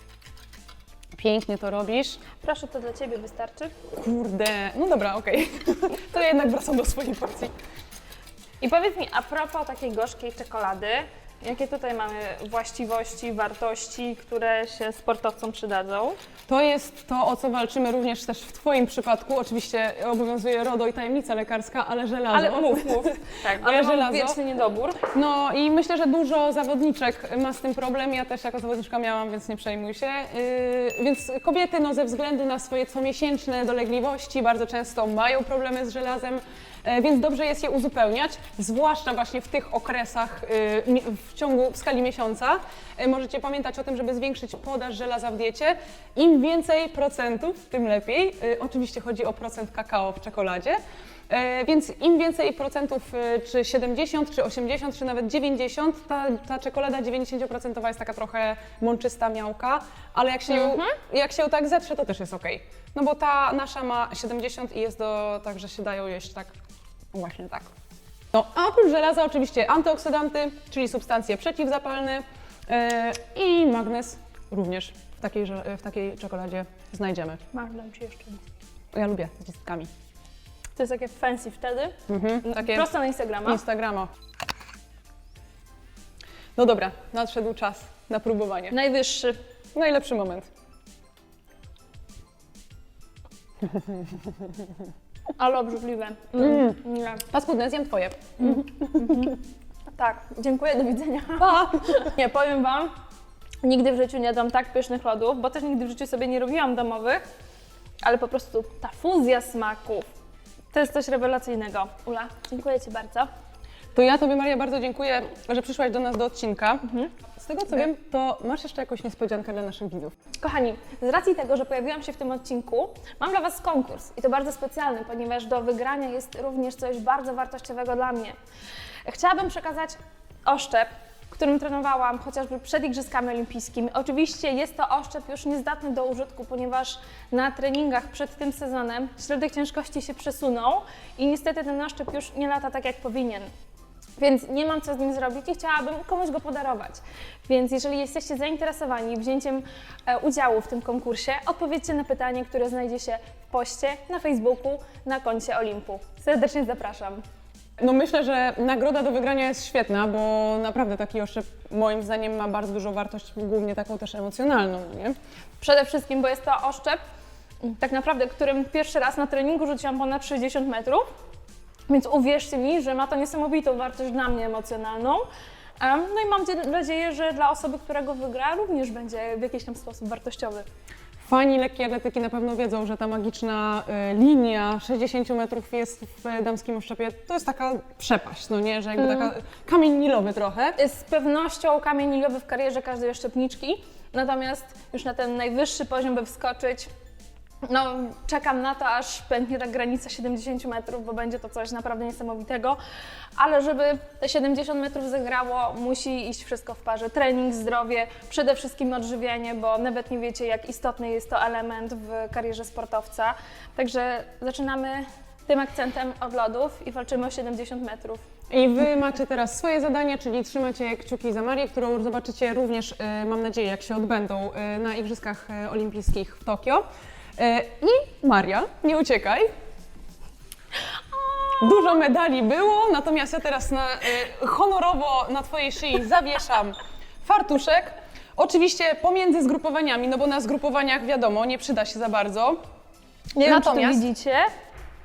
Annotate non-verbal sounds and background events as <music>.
Pięknie to robisz. Proszę, to dla Ciebie wystarczy. Kurde, no dobra, okej. <laughs> To ja jednak wracam do swojej porcji. I powiedz mi, a propos takiej gorzkiej czekolady, jakie tutaj mamy właściwości, wartości, które się sportowcom przydadzą? To jest to, o co walczymy również też w Twoim przypadku. Oczywiście obowiązuje RODO i tajemnica lekarska, ale żelazo. Ale mów, mów. <laughs> Tak, bo Ale ja mam żelazo. wieczny niedobór. No i myślę, że dużo zawodniczek ma z tym problem. Ja też jako zawodniczka miałam, więc nie przejmuj się. Yy, więc kobiety no, ze względu na swoje comiesięczne dolegliwości bardzo często mają problemy z żelazem, więc dobrze jest je uzupełniać, zwłaszcza właśnie w tych okresach mi- w ciągu, w skali miesiąca. Yy, możecie pamiętać o tym, żeby zwiększyć podaż żelaza w diecie. Im więcej procentów, tym lepiej. Oczywiście chodzi o procent kakao w czekoladzie. E, Więc im więcej procentów, e, czy 70, czy 80, czy nawet 90, ta, ta czekolada 90% jest taka trochę mączysta miałka, ale jak się, ją, jak się tak zetrze, to też jest ok. No bo ta nasza ma 70 i jest do, tak, że się dają jeść tak, właśnie tak. No, a oprócz żelaza oczywiście antyoksydanty, czyli substancje przeciwzapalne e, i magnez również w takiej, w takiej czekoladzie znajdziemy. Dam Ci jeszcze. Ja lubię z listkami. To jest takie fancy wtedy. Mhm, takie Prosto na Instagrama. Instagrama. No dobra, nadszedł czas na próbowanie. Najwyższy. Najlepszy moment. <laughs> Ale obrzydliwe. Mm. Nie. Paskudne, zjem twoje. <laughs> Tak, dziękuję, do widzenia. <laughs> Nie, powiem Wam, nigdy w życiu nie dam tak pysznych lodów, bo też nigdy w życiu sobie nie robiłam domowych, ale po prostu ta fuzja smaków, to jest coś rewelacyjnego. Ula, dziękuję Ci bardzo. To ja Tobie, Maria, bardzo dziękuję, że przyszłaś do nas do odcinka. Z tego co wiem, to masz jeszcze jakąś niespodziankę dla naszych widzów. Kochani, z racji tego, że pojawiłam się w tym odcinku, mam dla Was konkurs i to bardzo specjalny, ponieważ do wygrania jest również coś bardzo wartościowego dla mnie. Chciałabym przekazać oszczep, którym trenowałam chociażby przed Igrzyskami Olimpijskimi. Oczywiście jest to oszczep już niezdatny do użytku, ponieważ na treningach przed tym sezonem środek ciężkości się przesunął i niestety ten oszczep już nie lata tak jak powinien. Więc nie mam co z nim zrobić i chciałabym komuś go podarować. Więc jeżeli jesteście zainteresowani wzięciem e, udziału w tym konkursie, odpowiedzcie na pytanie, które znajdzie się w poście na Facebooku na koncie Olimpu. Serdecznie zapraszam. No myślę, że nagroda do wygrania jest świetna, bo naprawdę taki oszczep moim zdaniem ma bardzo dużą wartość, głównie taką też emocjonalną, no nie? Przede wszystkim, bo jest to oszczep, m, tak naprawdę, którym pierwszy raz na treningu rzuciłam ponad 60 metrów. Więc uwierzcie mi, że ma to niesamowitą wartość dla mnie emocjonalną. Em, No i mam dzie- nadzieję, że dla osoby, która go wygra, również będzie w jakiś tam sposób wartościowy. Fani lekkiej atletyki na pewno wiedzą, że ta magiczna y, linia 60 metrów jest w damskim oszczepie. To jest taka przepaść, no nie? Że jakby taka kamień milowy trochę. Z pewnością kamień milowy w karierze każdej szczepniczki, natomiast już na ten najwyższy poziom, by wskoczyć, no czekam na to, aż pęknie ta granica 70 metrów, bo będzie to coś naprawdę niesamowitego, ale żeby te 70 metrów zagrało, musi iść wszystko w parze. Trening, zdrowie, przede wszystkim odżywianie, bo nawet nie wiecie, jak istotny jest to element w karierze sportowca. Także zaczynamy tym akcentem od lodów i walczymy o 70 metrów. I Wy macie teraz swoje zadanie, czyli trzymacie kciuki za Marię, którą zobaczycie również, y, mam nadzieję, jak się odbędą y, na Igrzyskach y, Olimpijskich w Tokio. Y, I Maria, nie uciekaj. Dużo medali było, natomiast ja teraz na, y, honorowo na Twojej szyi zawieszam fartuszek. Oczywiście pomiędzy zgrupowaniami, no bo na zgrupowaniach wiadomo, nie przyda się za bardzo. Nie wiem, czy Natomiast- to widzicie,